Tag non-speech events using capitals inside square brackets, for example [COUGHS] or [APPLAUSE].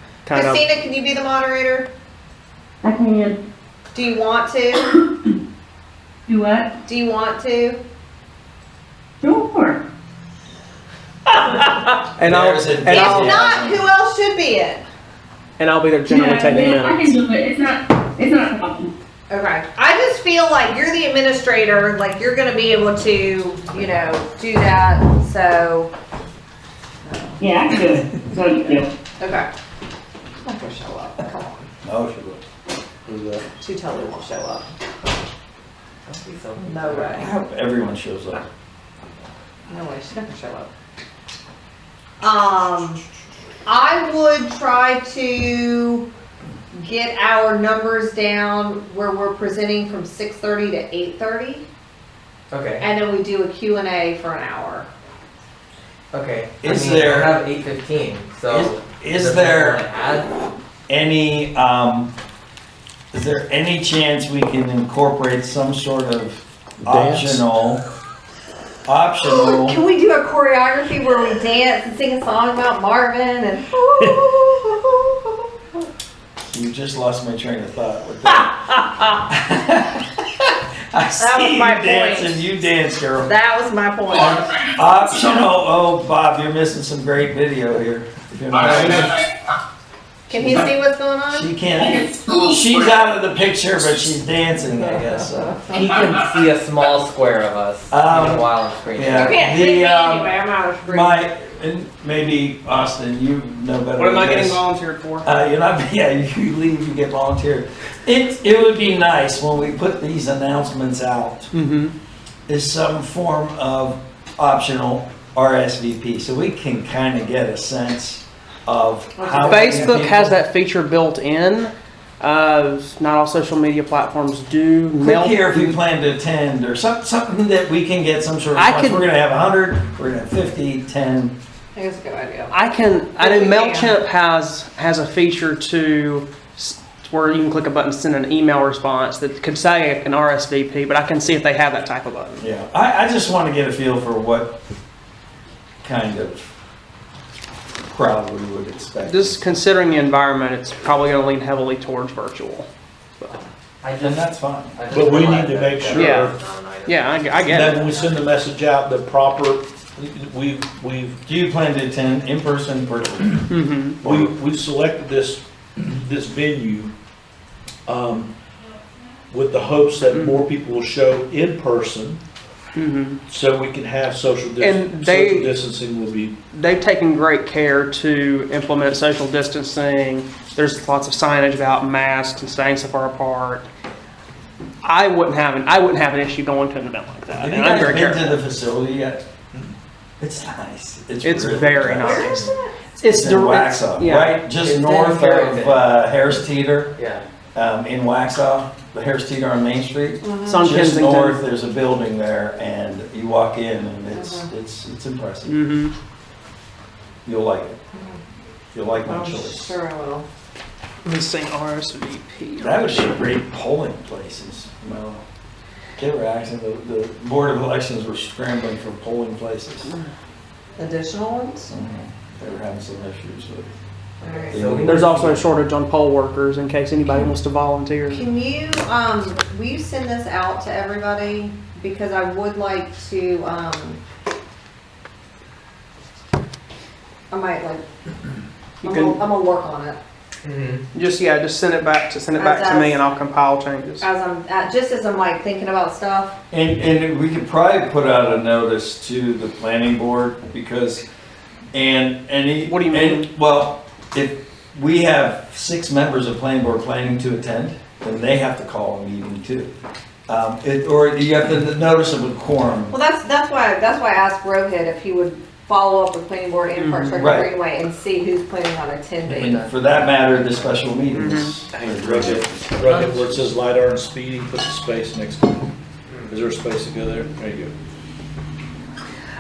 kind of. Christina, can you be the moderator? I can Do you want [COUGHS] to? do what? Do you want to? Sure. And I'll There's a- and Yeah. If I'll not, who else should be it? and I'll be there generally Yeah, taking yeah, I can minutes. do it. It's not, it's not a problem. Okay, I just feel like you're the administrator, like you're gonna be able to, you know, do that, so, Yeah, I can do it. So you do. okay. I'm not gonna show up, come on, Oh, she will. Who's that? she totally won't show up. No I way, hope everyone shows up. no way, she's not gonna show up. Um, I would try to get our numbers down where we're presenting from six thirty to eight thirty, Okay, and then we do a Q and A for an hour. okay. Is I mean, there- I have eight fifteen, so. Is does there anyone add? any, um, is there any chance we can incorporate some sort of Dance? optional, optional? Can we do a choreography where we dance and sing a song about Marvin and? [LAUGHS] Oh, You just lost my train of thought with that. [LAUGHS] I see Ah! was you my point. dancing, you dance, girl. That was my point. Optional, oh, Bob, you're missing some great video here. If you're not- Can you see what's going on? She can't, she's out of the picture, but she's dancing, I guess, so. He can see a small square of us Um, in a while on screen. yeah. You can't The, see me um, anyway, I'm out of breath. My, and maybe Austin, you know better. What am I than getting this. volunteered for? Uh, you're not, [LAUGHS] yeah, you leave, you get volunteered. It, it would be nice when we put these announcements out, Mm-hmm. is some form of optional RSVP, so we can kind of get a sense of how. many Facebook has people- that feature built in. Uh, not all social media platforms do. Click Mail- here if you plan to attend, or some, something that we can get some sort of, I response. could- we're gonna have hundred, we're gonna have fifty, ten. I think it's a good idea. I can. I know Yes, we can. Mailchimp has has a feature to s- where you can click a button, send an email response that could say an RSVP, but I can see if they have that type of button. Yeah, I, I just want to get a feel for what kind of crowd we would expect. Just considering the environment, it's probably going to lean heavily towards virtual. I And just. that's fine. I just But we realized need to that make that's sure- Yeah. not an item. Yeah, I, I get That it. when we send the message out, the proper, we've, we've, Do you plan to attend in person, virtually? hmm we, we've selected this, this venue, um, with the hopes that more people will show in person, hmm so we can have social And dis- they- social distancing will be, They've taken great care to implement social distancing. There's lots of signage about masks and staying so far apart. I wouldn't have an I wouldn't have an issue going to an event like that. Have you and I'm guys very careful. been to the facility yet? It's nice. It's really very nice. It's It's in direct. Waxaw, yeah. right? Just It's north in of Carrollton. uh, Harris Teeter, Yeah, um, in Waxaw, the Harris Teeter on Main Street. It's on Just Kensington. north, there's a building there and you walk in and it's, it's, it's impressive. hmm You'll like it. You'll like my choice. Oh, Sure I will. Let me see RSVP. That would be a great polling places. Well, get reaction, the, the Board of Elections were scrambling for polling places. Additional ones? They were having some issues with. Alright. so we. There's need- also a shortage on poll workers in case anybody wants to volunteer. Can you, um, will you send this out to everybody? Because I would like to, um, I might like, You I'm can- gonna, I'm gonna work on it. Mhm. Just yeah, just send it back to send it back to me, and I'll compile changes. as I'm, uh, just as I'm like thinking about stuff. And, and we could probably put out a notice to the planning board because, and any. What do you and- mean? Well, if we have six members of planning board planning to attend, then they have to call a meeting too. Um, it, or you have to notice of a quorum. Well, that's, that's why, that's why I asked Rohit if he would follow up with planning board and Mm-hmm. Parks Rec Right. and Greenway and see who's planning on attending. And for that matter, the special Mm-hmm. meetings. rugged, rugged, where it says LiDAR and speeding, put the space next to it. Is there a space to go there? There you go.